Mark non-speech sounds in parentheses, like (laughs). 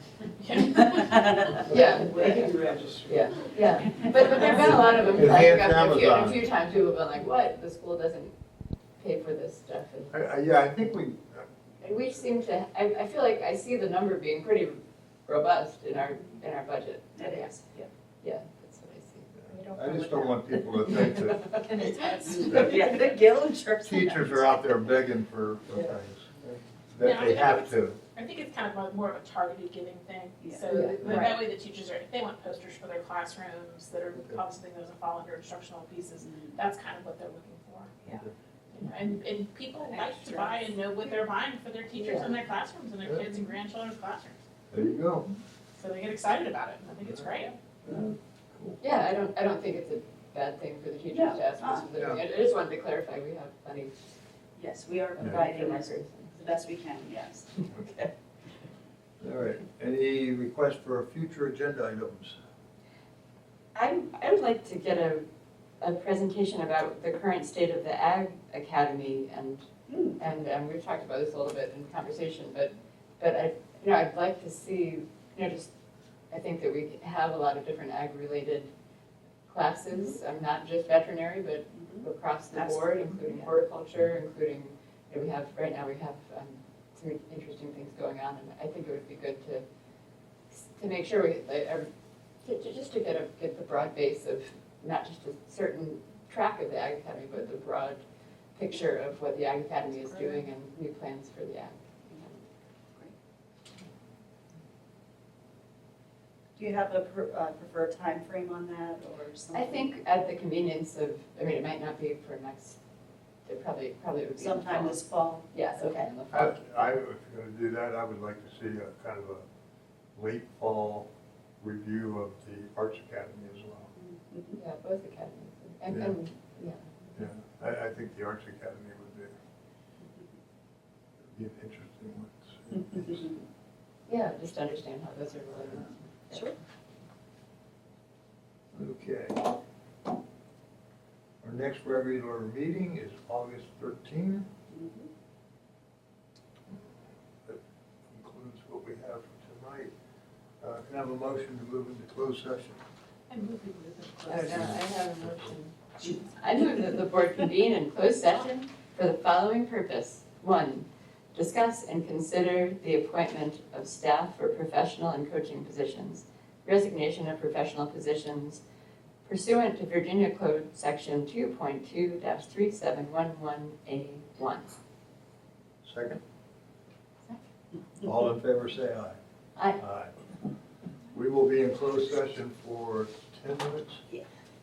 (laughs) Yeah. They can register. Yeah, yeah, but, but there've been a lot of them, like, Enhanced after a few, a Amazon. few times, people have been like, what, the school doesn't pay for this stuff, and I- I- Yeah, I think we, And we seem to, I, I feel like I see the number being pretty robust in our, in our budget. It is, yeah. Yeah, that's what I I just don't want people to think (laughs) that Can attest. Yeah, the guild trips. teachers are out there begging for for Yeah. things, that they have to. I think it's kind of like more of a targeted giving thing. Yeah. So Yeah. that- that way the teachers are, if they want posters for their classrooms that are Okay. on something that doesn't fall under instructional pieces, that's kind of what they're looking for. Mm-hmm. Yeah. You know, And, and people like to buy and know what they're buying for their teachers and their classrooms and their Yeah. kids and grandchildren's classrooms. There you go. So they get excited about it. and I think it's great. see. Yeah, I don't, I don't think it's a bad thing for the teachers to ask us if they're doing it. I just wanted to clarify, we have plenty Yes, we are of providing records. as the best we can, yes. All right, any requests for future agenda items? I, I would like to get a, a presentation about the current state of the Ag Academy and, Hmm. and, and we've talked about this a little bit in conversation, but, but I, you know, I'd like to see, you know, just, I think that we have a lot of different ag-related classes, um, not just veterinary, but across the board, Absolutely. including horticulture, including, you know, we have, right now we have um, some interesting things going on, and I think it would be good to, to make sure we, like, every- to- to just to get a, get the broad base of, not just a certain track of the Ag Academy, but the broad picture of what the Ag Academy is doing and new plans for the Ag. Do you have a per- uh, preferred time frame on that or something? I think at the convenience of, I mean, it might not be for next, it probably, probably would be. in the Sometime fall. this fall. Yeah, sometime in the I, fall. I- if you're gonna do that, I would like to see a kind of a late fall review of the Arts Academy as well. Mhm. Yeah, both academies. And, Yeah. and, yeah. Yeah, I, I think the Arts Academy would be, be an interesting one. to see. Yeah, just to understand how those are related. Sure. Okay. Our next regular meeting is August thirteenth. Mhm. That includes what we have for tonight. Uh, Can I have a motion to move into closed session? And move people to the I don't classroom. know, I have a motion. I move that the board convene in closed session for the following purpose. One, discuss and consider the appointment of staff for professional and coaching positions, resignation of professional positions pursuant to Virginia Code Section two point two three seven one one A one. Second? All in favor, say aye. Aye. Aye. We will be in closed session for ten minutes. Yeah.